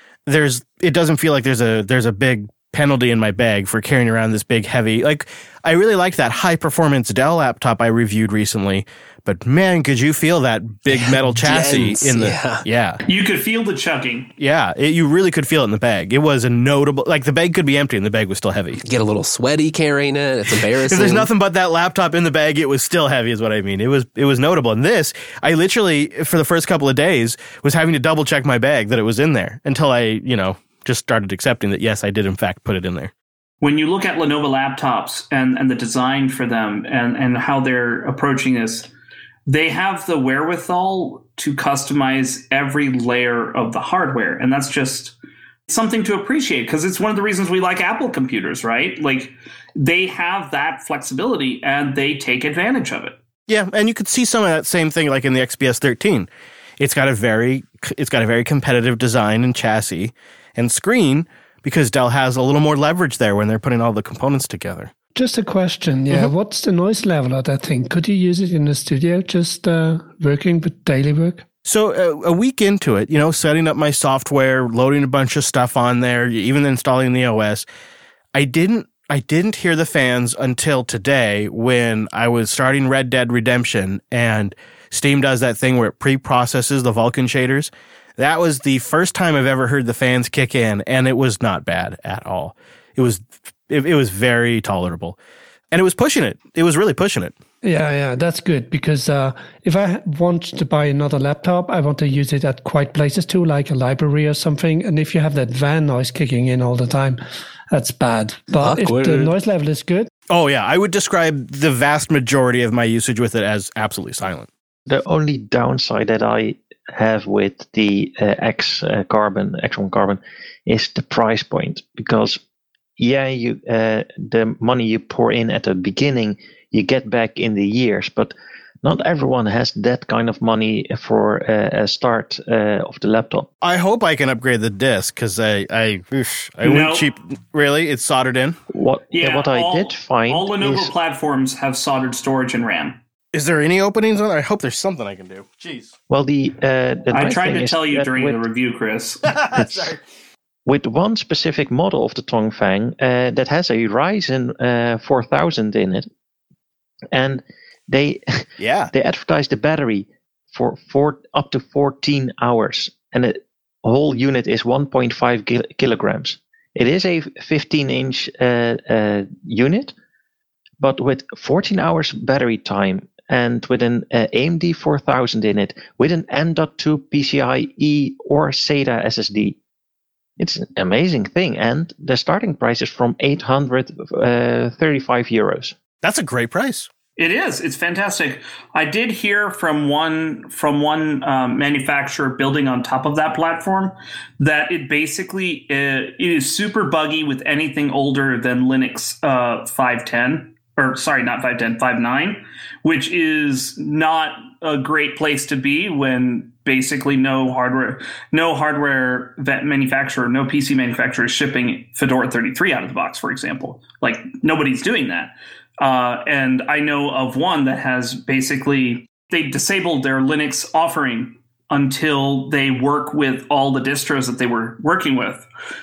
There's it doesn't feel like there's a there's a big penalty in my bag for carrying around this big heavy. Like I really liked that high performance Dell laptop I reviewed recently, but man, could you feel that big metal chassis dense, in the yeah. yeah. You could feel the chugging. Yeah, it, you really could feel it in the bag. It was a notable like the bag could be empty and the bag was still heavy. Get a little sweaty carrying it. It's embarrassing. If there's nothing but that laptop in the bag, it was still heavy, is what I mean. It was it was notable. And this, I literally for the first couple of days was having to double check my bag that it was in there until I, you know, just started accepting that yes, I did in fact put it in there. when you look at Lenovo laptops and, and the design for them and, and how they're approaching this, they have the wherewithal to customize every layer of the hardware. And that's just something to appreciate because it's one of the reasons we like Apple computers, right? Like they have that flexibility and they take advantage of it. Yeah, and you could see some of that same thing like in the XPS 13. It's got a very it's got a very competitive design and chassis and screen because Dell has a little more leverage there when they're putting all the components together. Just a question. Yeah. Mm-hmm. What's the noise level of that thing? Could you use it in the studio, just uh, working, but daily work? So uh, a week into it, you know, setting up my software, loading a bunch of stuff on there, even installing the OS, I didn't I didn't hear the fans until today when I was starting Red Dead Redemption and Steam does that thing where it pre-processes the Vulkan shaders. That was the first time I've ever heard the fans kick in and it was not bad at all. It was it, it was very tolerable. And it was pushing it. It was really pushing it. Yeah, yeah, that's good because uh, if I want to buy another laptop, I want to use it at quiet places too, like a library or something. And if you have that van noise kicking in all the time, that's bad. But if the noise level is good, Oh yeah, I would describe the vast majority of my usage with it as absolutely silent. The only downside that I have with the uh, X uh, Carbon, X1 Carbon, is the price point. Because yeah, you uh, the money you pour in at the beginning, you get back in the years, but not everyone has that kind of money for uh, a start uh, of the laptop. I hope I can upgrade the disc because I I oof, I No. went cheap. Really, it's soldered in. What Yeah, what I did find All Lenovo is platforms have soldered storage and RAM. Is there any openings on there? I hope there's something I can do. Jeez. well the uh, the I nice tried to tell you during with, the review, Chris. Sorry. with one specific model of the Tongfang uh, that has a Ryzen uh, 4000 in it, and they Yeah. they advertise the battery for four up to 14 hours, and the whole unit is 1.5 kil- kilograms. It is a 15 inch uh, uh, unit, but with 14 hours battery time and with an uh, AMD 4000 in it, with an M.2 PCIe or SATA SSD. It's an amazing thing, and the starting price is from 835 euros. That's a great price. It is. It's fantastic. I did hear from one from one um, manufacturer building on top of that platform that it basically uh, it is super buggy with anything older than Linux uh, 510 or sorry, not 510, 5.9, which is not a great place to be when basically no hardware no hardware that manufacturer, no PC manufacturer is shipping Fedora 33 out of the box, for example. Like nobody's doing that. Uh, and I know of one that has basically they disabled their Linux offering until they work with all the distros that they were working with